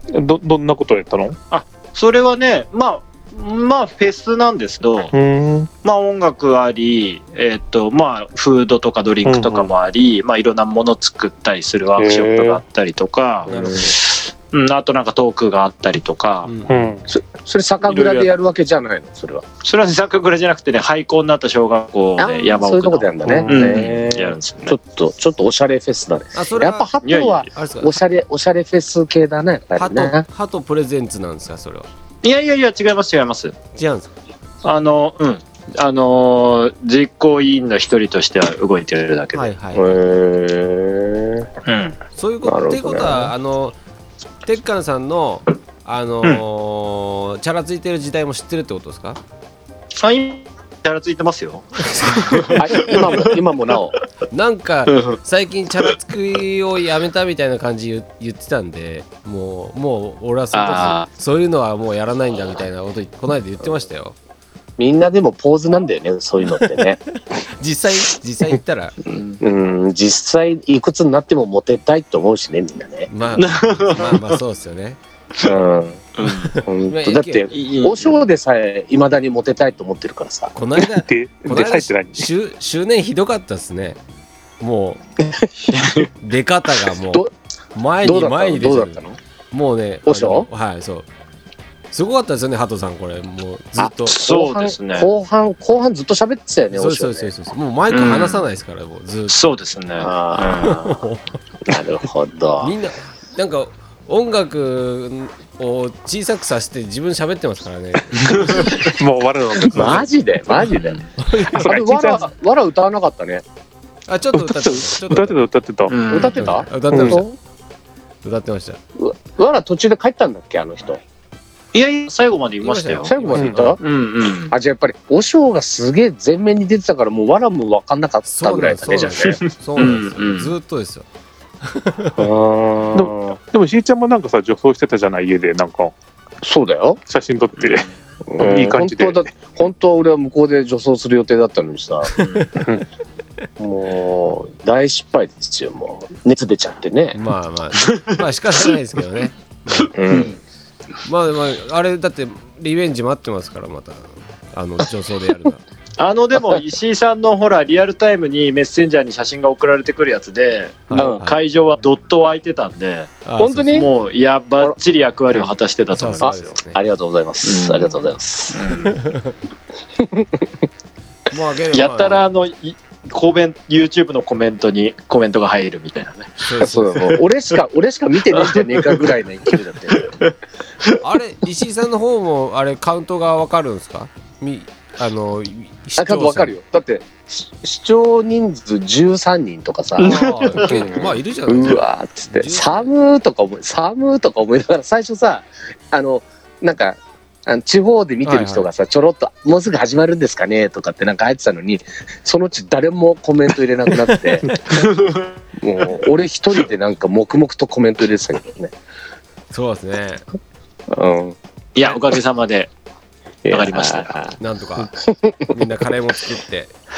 ど、どんなことやったのそれはね、まあ、まあ、フェスなんですけど、うん。まあ、音楽あり、えっと、まあ、フードとかドリンクとかもあり、まあ、いろんなもの作ったりするワークショップがあったりとか、なるほどうん、あとなんかトークがあったりとか、うんうん。そそれ酒蔵でやるわけじゃないのそれはそれは自作蔵じゃなくてね、廃校になった小学校あで山そういう奥とのこでやるんだね、うんへーやるんですよねちょっとちょっとおしゃれフェスだねあそれやはっぱハいやいトやはいあれですかおしゃれおしゃれフェス系だなやっぱハりねトハトプレゼンツなんですかそれはいやいやいや、違います違います。違うんですかあの、うん。あのー実行委員の一人としては動いてるだけで。はいはい、へーうん。そういうこと、なるっほどねていうことはあのてっかんさんのあのーチャラついてる時代も知ってるってことですかサイン、チャラついてますよ。あ今も、今もなお。なんか最近チャラつきをやめたみたいな感じ言言ってたんでもうもう俺はそんなあそういうのはもうやらないんだみたいなこと言この間言ってましたよみんなでもポーズなんだよね、そういうのってね。実際実際言ったらうん、実際、いくつになってもモテたいと思うしね、みんなね。 まあまあまあそうですよねうん。本当だって、お尚でさえ、いまだにモテたいと思ってるからさ。この間で、こので、間さって 何周周年ひどかったですねも う出方がもどう前どうにだった前のに出どてうだっるたのもうね和尚あのはいそうすごかったですよねハトさんこれもうずっとそうですね。後半、後半後半ずっと喋ってたよね、そうおですそ尚うねですそうですもうマイク離さないですから、もうずっそうですね。あ あ、なるほとど。みんななんか音楽を小さくさせて自分喋ってますからねもう終わるのか。マジでマジで。 そうあか、れ、一日わら、わら歌わなかったね。あちょっと歌ってました ちょっと歌ってた、歌ってた。 うん歌っ歌ってたてました本歌ってました当わら途中で帰ったんだっけ、あの人。いやいや、最後まで言いましたよ。最後までいた、うんうんうん。あ、じゃあやっぱり、お尚がすげえ前面に出てたから、もうわらも分かんなかったそうぐならんいでだすね、じゃあね。そうなんですうんうよんずっとですよでもでも、しーちゃんもなんかさ、女装してたじゃない、家で、なんか、そうだよ。写真撮って。うんいい感じで本当だ本当は俺は向こうで女装する予定だったのにさ。もう、大失敗ですよ、もう。熱出ちゃってね。まあまあ、まあ仕方ないですけどね。うん。まあまあ、あれだってリベンジ待ってますから、また。あの、女装でやるな。あのでも石井さんのほらリアルタイムにメッセンジャーに写真が送られてくるやつで、はいもう会場はドット開いてたんで、あ本当にもういやばっちり役割を果たしてたとそう思いそうまそうすですよ。ねあ。りがとうございます。うんありがとうございます。まあ、けどやったら、あのいコメン YouTube のコメントにコメントが入るみたいなね。そうですそうだもう俺しか、俺しか見てねえんじゃねえかぐらいの勢いだったよ。あれ、石井さんの方も、あれ、カウントがわかるんですかみ、あの、視あ、かわかるよ。よ。だって、し視聴人数13人とかさ、あけまあ、いるじゃないですうか。わーっつって、寒ーとか思い、寒ーとか思いながら、最初さ、あの、なんか、あの地方で見てる人がさ、ちょろっと、もうすぐ始まるんですかねとかってなんか入ってたのに、そのうち誰もコメント入れなくな って、もう、俺一人でなんか黙々とコメント入れてたけどね。そうですね。うん。いやおかげさまでわかりましたいやー。なんとか、みんなカレーも作って。